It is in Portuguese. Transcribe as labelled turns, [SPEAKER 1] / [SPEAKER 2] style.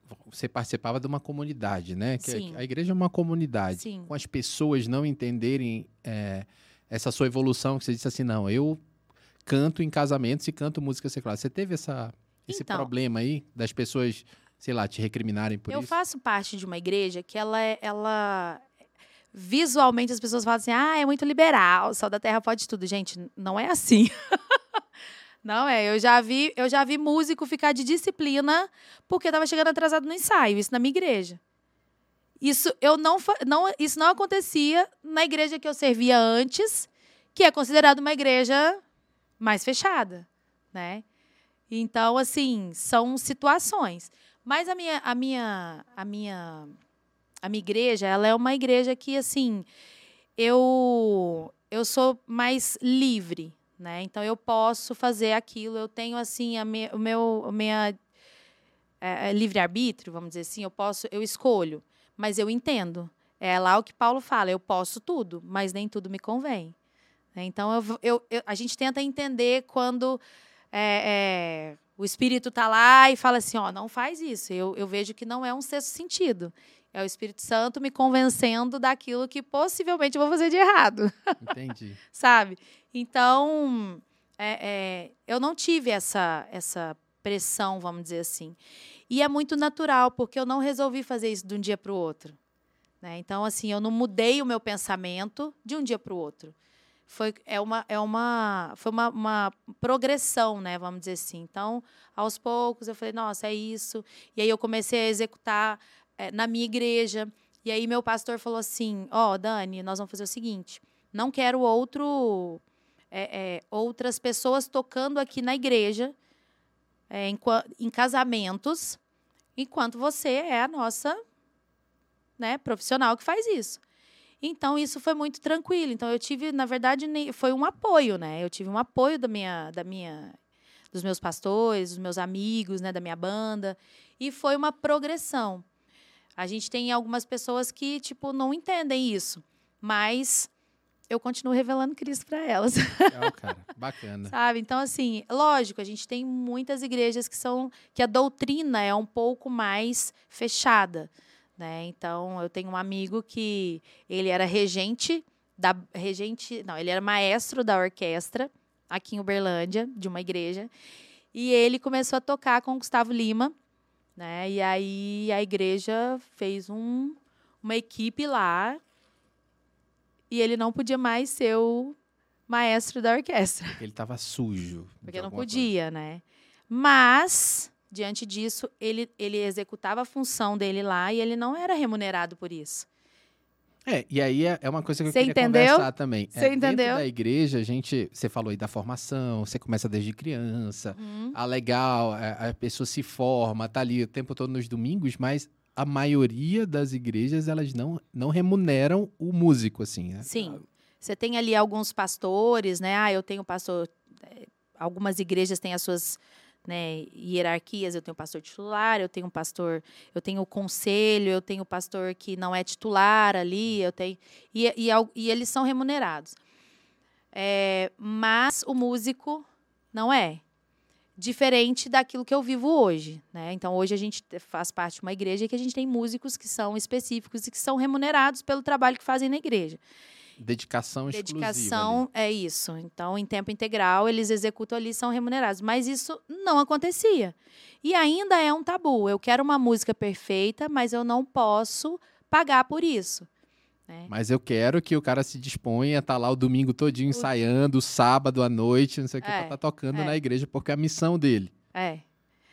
[SPEAKER 1] você participava de uma comunidade, né? Que
[SPEAKER 2] Sim.
[SPEAKER 1] A igreja é uma comunidade.
[SPEAKER 2] Sim.
[SPEAKER 1] Com as pessoas não entenderem é, essa sua evolução que você disse assim, não, eu canto em casamentos e canto música secular. Você teve essa, esse
[SPEAKER 2] Então.
[SPEAKER 1] problema aí das pessoas, sei lá, te recriminarem por
[SPEAKER 2] eu
[SPEAKER 1] isso?
[SPEAKER 2] faço parte de uma igreja que ela é. Ela, visualmente as pessoas falam assim: ah, é muito liberal, o Sal da Terra pode tudo. Gente, não é assim. Não é, eu já vi, eu já vi músico ficar de disciplina porque estava chegando atrasado no ensaio, isso na minha igreja. Isso eu não, não isso não acontecia na igreja que eu servia antes, que é considerada uma igreja mais fechada, né? Então, assim, são situações. Mas a minha, a minha, a minha, a minha igreja, ela é uma igreja que, assim, eu, eu sou mais livre, né? Então, eu posso fazer aquilo. Eu tenho, assim, a minha, o meu, a minha é, livre arbítrio, vamos dizer assim. Eu posso, eu escolho, mas eu entendo. É lá o que Paulo fala. Eu posso tudo, mas nem tudo me convém. né? Então, eu, eu, eu- a gente tenta entender quando é, é, o espírito está lá e fala assim, ó, não faz isso. Eu, eu vejo que não é um sexto sentido. É o Espírito Santo me convencendo daquilo que possivelmente eu vou fazer de errado,
[SPEAKER 1] Entendi.
[SPEAKER 2] sabe? Então, é, é, eu não tive essa, essa pressão, vamos dizer assim. E é muito natural, porque eu não resolvi fazer isso de um dia para o outro. né? Então, assim, eu não mudei o meu pensamento de um dia para o outro. Foi, é uma, é uma, foi uma, uma progressão, né? Vamos dizer assim. Então, aos poucos, eu falei, nossa, é isso. E aí eu comecei a executar eh, na minha igreja. E aí meu pastor falou assim: Ó, Dani, nós vamos fazer o seguinte: não quero outro, eh, eh, outras pessoas tocando aqui na igreja, enqua- em casamentos, enquanto você é a nossa né, profissional que faz isso. Então, isso foi muito tranquilo. Então, eu tive, na verdade, foi um apoio, né? Eu tive um apoio da minha, da minha, dos meus pastores, dos meus amigos, né, da minha banda. E foi uma progressão. A gente tem algumas pessoas que, tipo, não entendem isso. Mas eu continuo revelando Cristo para elas.
[SPEAKER 1] Legal, cara. Bacana.
[SPEAKER 2] Sabe? Então, assim, lógico, a gente tem muitas igrejas que são. que a doutrina é um pouco mais fechada. Né? Então, eu tenho um amigo que ele era regente da. Regente. Não, ele era maestro da orquestra aqui em Uberlândia, de uma igreja. E ele começou a tocar com o Gustavo Lima. Né? E aí a igreja fez um, uma equipe lá. E ele não podia mais ser o maestro da orquestra.
[SPEAKER 1] Ele tava sujo.
[SPEAKER 2] Porque não
[SPEAKER 1] alguma coisa.
[SPEAKER 2] podia, né? Mas, diante disso, ele, ele executava a função dele lá e ele não era remunerado por isso.
[SPEAKER 1] É, e aí é é uma coisa que eu
[SPEAKER 2] Você
[SPEAKER 1] queria
[SPEAKER 2] entendeu?
[SPEAKER 1] conversar também.
[SPEAKER 2] Você
[SPEAKER 1] é, Dentro
[SPEAKER 2] entendeu?
[SPEAKER 1] da igreja, a gente, você falou aí da formação, você começa desde criança. Ah, legal, a, a pessoa se forma, tá ali o tempo todo nos domingos, mas a maioria das igrejas, elas não, não remuneram o músico, assim, né?
[SPEAKER 2] Sim. Você tem ali alguns pastores, né? Ah, eu tenho pastor. eh, Algumas igrejas têm as suas né, hierarquias. Eu tenho pastor titular, eu tenho pastor, eu tenho conselho, eu tenho pastor que não é titular ali, eu tenho. E, e, e eles são remunerados. É, mas o músico não é. Diferente daquilo que eu vivo hoje. Né? Então, hoje a gente faz parte de uma igreja que a gente tem músicos que são específicos e que são remunerados pelo trabalho que fazem na igreja.
[SPEAKER 1] Dedicação exclusiva. ali.
[SPEAKER 2] Dedicação é isso. Então, em tempo integral, eles executam ali, são remunerados. Mas isso não acontecia. E ainda é um tabu. Eu quero uma música perfeita, mas eu não posso pagar por isso. né?
[SPEAKER 1] Mas eu quero que o cara se disponha a estar lá o domingo todinho ensaiando, sábado à noite, não sei o que,
[SPEAKER 2] É,
[SPEAKER 1] pra estar tocando
[SPEAKER 2] é.
[SPEAKER 1] na igreja, porque é a missão dele.
[SPEAKER 2] É.